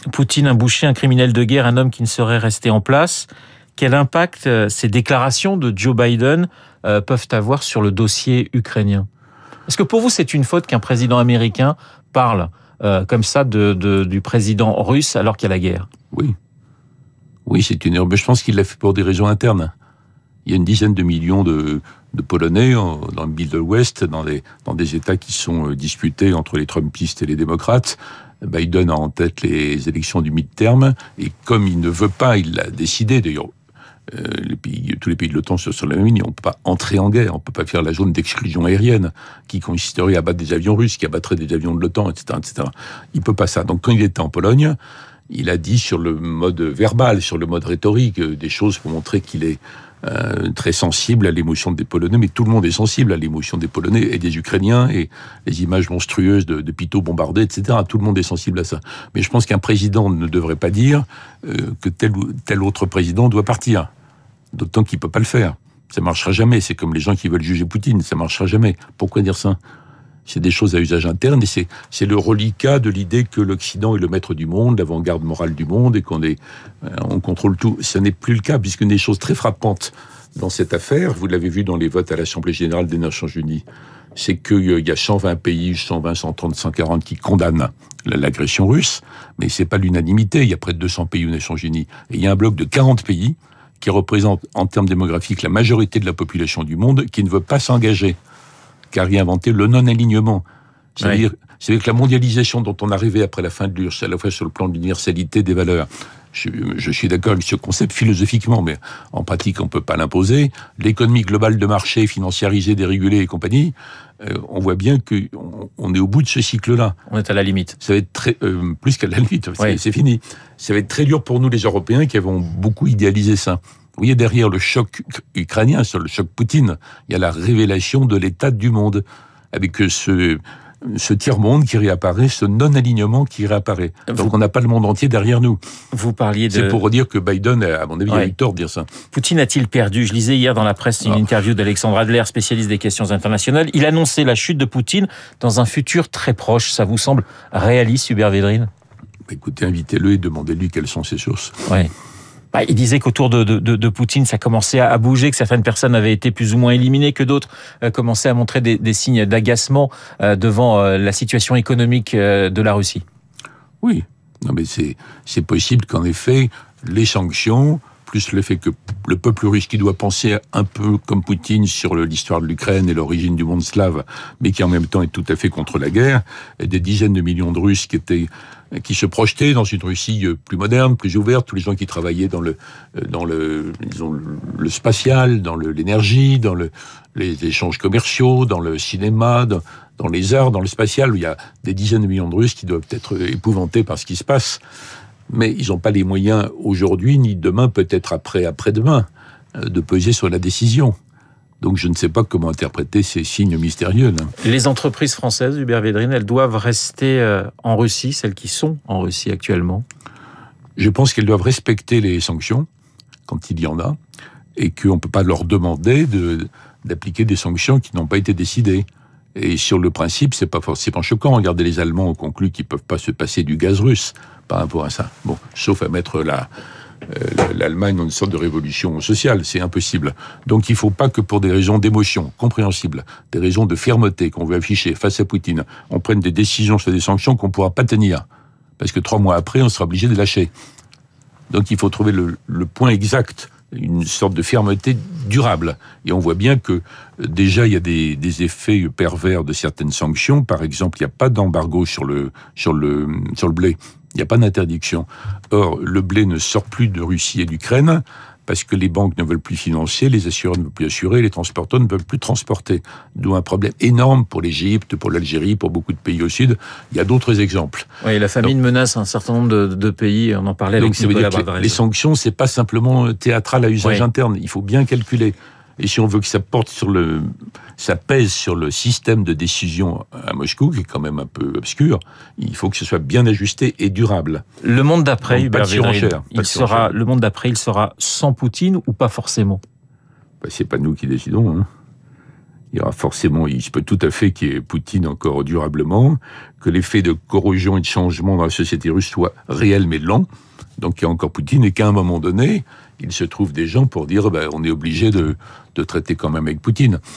Poutine, un boucher, un criminel de guerre, un homme qui ne serait resté en place. Quel impact euh, ces déclarations de Joe Biden peuvent avoir sur le dossier ukrainien? Est-ce que pour vous c'est une faute qu'un président américain parle comme ça du président russe alors qu'il y a la guerre Oui. Oui, c'est une erreur. Mais je pense qu'il l'a fait pour des raisons internes il y a une dizaine de millions de, Polonais dans le Middle West, dans des, dans des États qui sont euh, disputés entre les Trumpistes et les démocrates. Biden a en tête les élections du mid-term, et comme il ne veut pas, il l'a décidé d'ailleurs. Euh, tous les pays de l'OTAN sont sur la même ligne. On ne peut pas entrer en guerre, on ne peut pas faire la zone d'exclusion aérienne qui consisterait à battre des avions russes, qui abattrait des avions de l'OTAN, etc., etc. Il peut pas ça. Donc quand il était en Pologne, il a dit sur le mode verbal, sur le mode rhétorique, euh, des choses pour montrer qu'il est euh, très sensible à l'émotion des Polonais, mais tout le monde est sensible à l'émotion des Polonais et des Ukrainiens, et les images monstrueuses de, de Pito bombardés, etc. Tout le monde est sensible à ça. Mais je pense qu'un président ne devrait pas dire euh, que tel ou tel autre président doit partir, d'autant qu'il peut pas le faire. Ça marchera jamais. C'est comme les gens qui veulent juger Poutine, ça marchera jamais. Pourquoi dire ça? C'est des choses à usage interne et c'est le reliquat de l'idée que l'Occident est le maître du monde, l'avant-garde morale du monde et qu'on est euh, on contrôle tout. Ce n'est plus le cas puisqu'une des choses très frappantes dans cette affaire, vous l'avez vu dans les votes à l'Assemblée générale des Nations unies, c'est qu'il y a 120 pays, 120, 130, 140 qui condamnent l'agression russe, mais c'est pas l'unanimité. Il y a près de 200 pays aux Nations unies et il y a un bloc de 40 pays qui représente en termes démographiques la majorité de la population du monde qui ne veut pas s'engager qu'a réinventé le non-alignement. C'est-à-dire que la mondialisation dont on arrivait après la fin de l'URSS, à la fois sur le plan de l'universalité des valeurs, je, suis d'accord avec ce concept philosophiquement, mais en pratique, on ne peut pas l'imposer. L'économie globale de marché, financiarisée, dérégulée et compagnie, euh, on voit bien qu'on on est au bout de ce cycle-là. On est à la limite. Ça va être très, euh, plus qu'à la limite, c'est fini. Ça va être très dur pour nous, les Européens, qui avons beaucoup idéalisé ça. Vous voyez, derrière le choc ukrainien, sur le choc Poutine, il y a la révélation de l'état du monde, avec ce, ce tiers-monde qui réapparaît, ce non-alignement qui réapparaît. Donc on n'a pas le monde entier derrière nous. Vous parliez de... C'est pour dire que Biden, à mon avis, a eu tort de dire ça. Poutine a-t-il perdu? Je lisais hier dans la presse une ah. interview d'Alexandre Adler, spécialiste des questions internationales. Il annonçait la chute de Poutine dans un futur très proche. Ça vous semble réaliste, Hubert Védrine? Écoutez, invitez-le et demandez-lui quelles sont ses sources. Ouais. Bah, il disait qu'autour de, de, Poutine, ça commençait à bouger, que certaines personnes avaient été plus ou moins éliminées, que d'autres euh, commençaient à montrer des, des signes d'agacement euh, devant euh, la situation économique de la Russie. Oui, non mais c'est possible qu'en effet, les sanctions, plus le fait que le peuple russe qui doit penser un peu comme Poutine sur l'histoire de l'Ukraine et l'origine du monde slave, mais qui en même temps est tout à fait contre la guerre, et des dizaines de millions de Russes qui étaient qui se projetaient dans une Russie euh, plus moderne, plus ouverte, tous les gens qui travaillaient dans le, euh, dans le, disons, le spatial, dans l'énergie, dans le, les échanges commerciaux, dans le cinéma, dans, dans, les arts, dans le spatial, où il y a des dizaines de millions de Russes qui doivent être épouvantés par ce qui se passe. Mais ils n'ont pas les moyens aujourd'hui, ni demain, peut-être après, après-demain, euh, de peser sur la décision. Donc je ne sais pas comment interpréter ces signes mystérieux. Les entreprises françaises, Hubert Védrine, elles doivent rester euh, en Russie, celles qui sont en Russie actuellement? Je pense qu'elles doivent respecter les sanctions, quand il y en a, et qu'on ne peut pas leur demander d'appliquer des sanctions qui n'ont pas été décidées. Et sur le principe, c'est pas forcément choquant. Regardez, les Allemands ont conclu qu'ils peuvent pas se passer du gaz russe par rapport à ça. Bon, sauf à mettre la, euh, l'Allemagne dans une sorte de révolution sociale. C'est impossible. Donc il ne faut pas que pour des raisons d'émotion compréhensibles, des raisons de fermeté qu'on veut afficher face à Poutine, on prenne des décisions sur des sanctions qu'on ne pourra pas tenir. Parce que trois mois après, on sera obligé de lâcher. Donc il faut trouver le, le point exact une sorte de fermeté durable. Et on voit bien que déjà il y a des, des effets pervers de certaines sanctions. Par exemple, il n'y a pas d'embargo sur le, sur, le, sur le blé. Il n'y a pas d'interdiction. Or, le blé ne sort plus de Russie et d'Ukraine parce que les banques ne veulent plus financer, les assureurs ne veulent plus assurer, les transporteurs ne veulent plus transporter. D'où un problème énorme pour l'Égypte, pour l'Algérie, pour beaucoup de pays au sud. Il y a d'autres exemples. Oui, la famine menace un certain nombre de, de, pays. On en parlait avec donc, Nicolas dire que Les sanctions, c'est pas simplement théâtral à usage oui. interne. Il faut bien calculer. Et si on veut que ça porte sur le, ça pèse sur le système de décision à Moscou, qui est quand même un peu obscur, il faut que ce soit bien ajusté et durable. Le monde d'après, Hubert il sera, le monde d'après, il sera sans Poutine ou pas forcément? Bah, C'est pas nous qui décidons. Hein. Il y aura forcément, il se peut tout à fait qu'il y ait Poutine encore durablement, que l'effet de corrosion et de changement dans la société russe soit réel mais lent. Donc il y a encore Poutine et qu'à un moment donné, il se trouve des gens pour dire ben, on est obligé de, traiter quand même avec Poutine.